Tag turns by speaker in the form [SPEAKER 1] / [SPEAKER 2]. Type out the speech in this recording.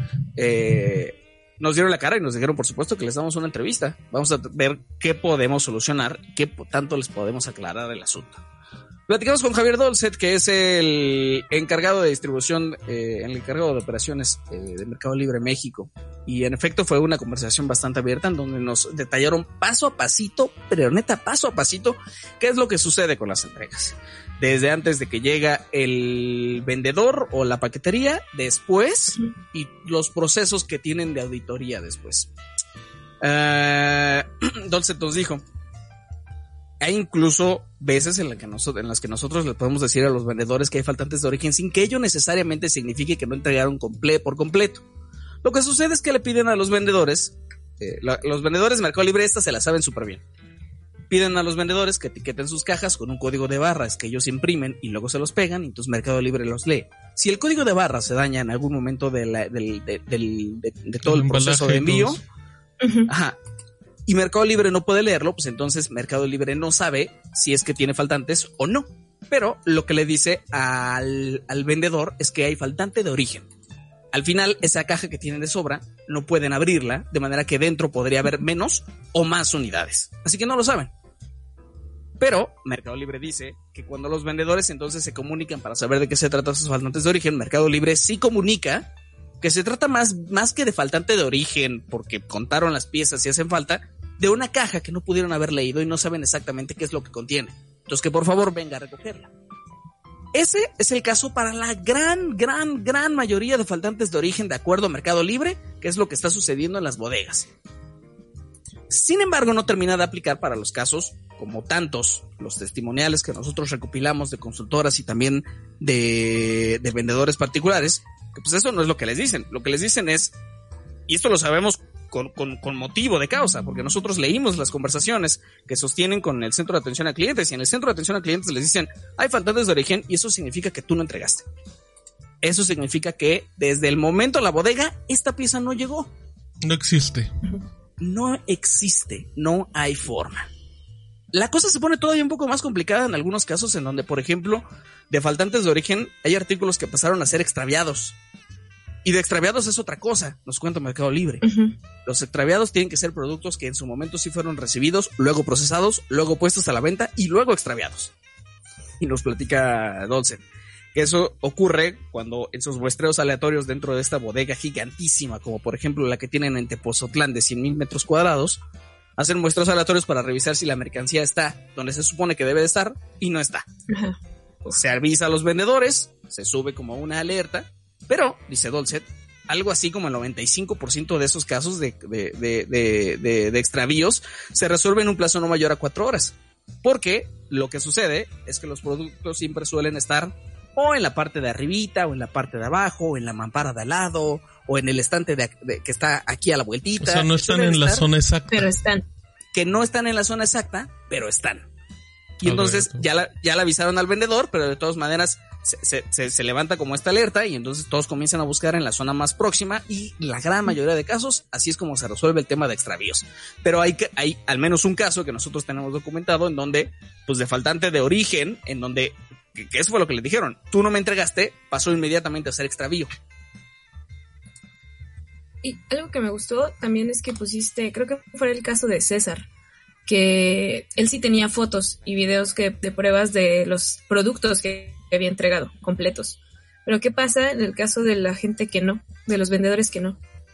[SPEAKER 1] Eh, nos dieron la cara y nos dijeron, por supuesto, que les damos una entrevista. Vamos a ver qué podemos solucionar, qué tanto les podemos aclarar el asunto. Platicamos con Javier Dolcet, que es el encargado de distribución, eh, el encargado de operaciones eh, de Mercado Libre México. Y en efecto fue una conversación bastante abierta en donde nos detallaron paso a pasito, pero neta paso a pasito, qué es lo que sucede con las entregas. Desde antes de que llega el vendedor o la paquetería, después y los procesos que tienen de auditoría después. Uh, Dolce nos dijo, hay incluso veces en, que en las que nosotros le podemos decir a los vendedores que hay faltantes de origen sin que ello necesariamente signifique que no entregaron comple por completo. Lo que sucede es que le piden a los vendedores, eh, los vendedores de Mercado Libre, estas se la saben súper bien. Piden a los vendedores que etiqueten sus cajas con un código de barras que ellos imprimen y luego se los pegan y entonces Mercado Libre los lee. Si el código de barras se daña en algún momento de, de, todo el, proceso de envío, y Mercado Libre no puede leerlo, pues entonces Mercado Libre no sabe si es que tiene faltantes o no. Pero lo que le dice al, al vendedor es que hay faltante de origen. Al final, esa caja que tienen de sobra no pueden abrirla, de manera que dentro podría haber menos o más unidades. Así que no lo saben. Pero Mercado Libre dice que cuando los vendedores entonces se comunican para saber de qué se trata sus faltantes de origen, Mercado Libre sí comunica que se trata más, más que de faltante de origen, porque contaron las piezas y hacen falta, de una caja que no pudieron haber leído y no saben exactamente qué es lo que contiene. Entonces que por favor venga a recogerla. Ese es el caso para la gran, gran, gran mayoría de faltantes de origen de acuerdo a Mercado Libre, que es lo que está sucediendo en las bodegas. Sin embargo, no termina de aplicar para los casos, como tantos, los testimoniales que nosotros recopilamos de consultoras y también de, vendedores particulares, que pues eso no es lo que les dicen. Lo que les dicen es, y esto lo sabemos con, motivo de causa, porque nosotros leímos las conversaciones que sostienen con el centro de atención a clientes y en el centro de atención a clientes les dicen, hay faltantes de origen y eso significa que tú no entregaste. Eso significa que desde el momento de la bodega, esta pieza no llegó.
[SPEAKER 2] No existe.
[SPEAKER 1] No existe, no hay forma. La cosa se pone todavía un poco más complicada en algunos casos en donde, por ejemplo, de faltantes de origen hay artículos que pasaron a ser extraviados y de extraviados es otra cosa, nos cuenta Mercado Libre. Los extraviados tienen que ser productos que en su momento sí fueron recibidos, luego procesados, luego puestos a la venta y luego extraviados. Y nos platica Dolce que eso ocurre cuando en sus muestreos aleatorios dentro de esta bodega gigantísima, como por ejemplo la que tienen en Tepozotlán de 100 mil metros cuadrados, hacen muestreos aleatorios para revisar si la mercancía está donde se supone que debe de estar y no está. Se avisa a los vendedores, se sube como una alerta pero, dice Dolcet, algo así como el 95% de esos casos de, de, extravíos se resuelven en un plazo no mayor a cuatro horas. Porque lo que sucede es que los productos siempre suelen estar o en la parte de arribita, o en la parte de abajo, o en la mampara de al lado, o en el estante de, que está aquí a la vueltita. O
[SPEAKER 2] sea, no están en la zona exacta.
[SPEAKER 3] Pero están.
[SPEAKER 1] Que no están en la zona exacta, pero están. Y entonces ya la, ya la avisaron al vendedor, pero de todas maneras se, se, levanta como esta alerta y entonces todos comienzan a buscar en la zona más próxima y la gran mayoría de casos así es como se resuelve el tema de extravíos. Pero hay, hay al menos un caso que nosotros tenemos documentado en donde, pues de faltante de origen, en donde, que, eso fue lo que le dijeron, tú no me entregaste, pasó inmediatamente a ser extravío.
[SPEAKER 3] Y algo que me gustó también es que pusiste, creo que fue el caso de César, que él sí tenía fotos y videos que, de pruebas de los productos que había entregado, completos. Pero ¿qué pasa en el caso de la gente que no, de los vendedores que no?